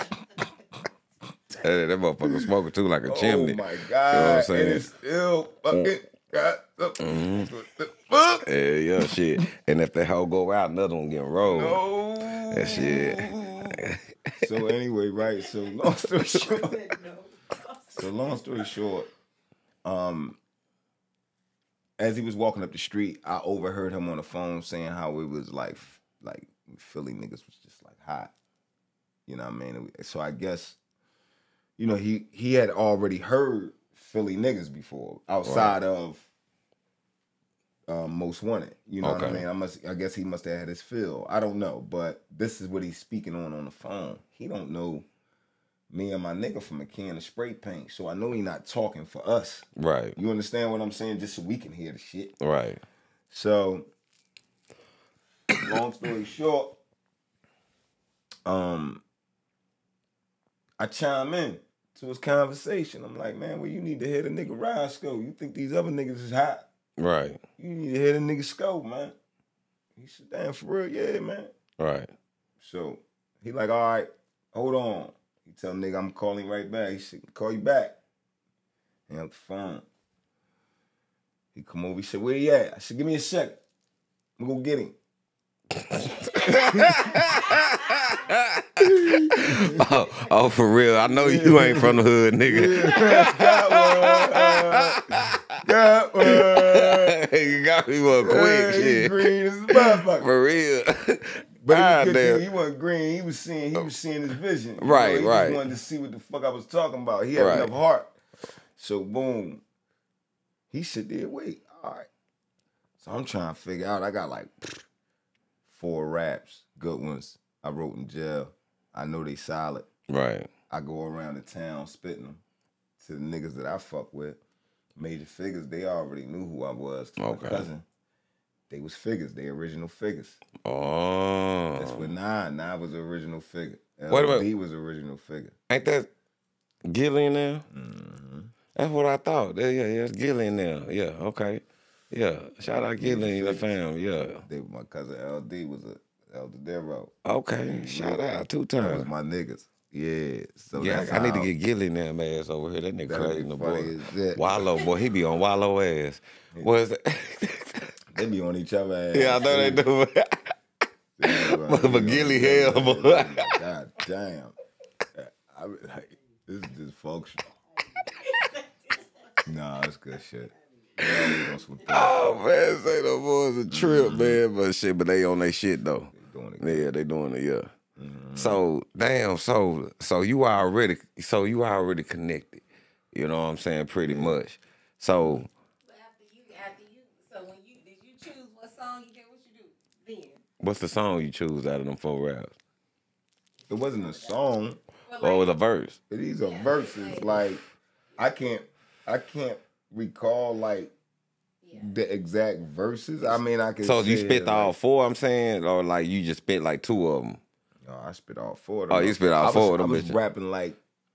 Hey, that motherfucker smoking too like a chimney. Oh my You know what I'm god! saying? and it's still fucking got the, Mm-hmm. the fuck? Yeah, yeah, shit. And if that hoe go out, another one getting rolled. No. That shit. So anyway, right? So long story short. So long story short, um, as he was walking up the street, I overheard him on the phone saying how it was like, like Philly niggas was just like hot. You know what I mean? So I guess, you know, he he had already heard Philly niggas before outside of um, Most Wanted. You know what I mean? I must. I guess he must have had his fill. I don't know, but this is what he's speaking on on the phone. He don't know me and my nigga from a can of spray paint, so I know he not talking for us. Right, You understand what I'm saying? Just so we can hear the shit. right. So, long story short, um, I chime in to his conversation. I'm like, man, well, you need to hear the nigga Rosco. You think these other niggas is hot? Right, You need to hear the nigga scope, man. He said, damn, for real, yeah, man. right. So he like, all right, hold on. He tell nigga I'm calling right back. He said, call you back. And up the phone. He come over, he said, where he at? I said, give me a second. I'm gonna go get him. oh, oh, for real. I know you ain't from the hood, nigga. That one. Uh, Got one. you got me one quick he shit. green as a motherfucker. For real. But God he, was ah, good, he wasn't green. He was seeing. He was seeing his vision. Right, know, he right. Just wanted to see what the fuck I was talking about. He had Right. enough heart. So boom, he sit there. Wait, all right. So I'm trying to figure out. I got like four raps, good ones. I wrote in jail. I know they solid. Right. I go around the town spitting them to the niggas that I fuck with. Major Figgas, they already knew who I was. Okay. My cousin, they was Figgas. They original Figgas. Oh. That's what Nine. Nine was the original figure. Wait a minute. LD was original figure. Ain't that Gillian now? Mm-hmm. That's what I thought. Yeah, yeah, yeah. It's Gillian now. Yeah, okay. Yeah. Shout out Gillian, the fam. Yeah. They, my cousin LD was a Elder Darrow. Okay. Shout out two times. my niggas. Yeah. So Yeah, that's I need to how- get Gillian them ass over here. That nigga crazy, be the boy. as. Wallo, boy, he be on Wallo ass. What is that? They be on each other. Ass yeah, I know they do. They be But they Gillie hell, other boy. God damn. I, like, this is dysfunctional. nah, it's good shit. They always on some things. oh man, say the boys a trip, mm-hmm. man. But shit, but they on their shit though. They doing it. Yeah, they doing it. Yeah. So damn. So so you already so you already connected. You know what I'm saying? Pretty much. So But after you, after you, so when you did you choose what song you did? What you do then? what's the song you choose out of them four raps? It wasn't a song. Well, Or it was a verse? These are verses. Like I can't I can't recall like Yeah. the exact verses. I mean I can So you spit like, all four? I'm saying, or like you just spit like two of them? Spit all four of Oh, them. you spit all I was- four of them I was bitches. rapping like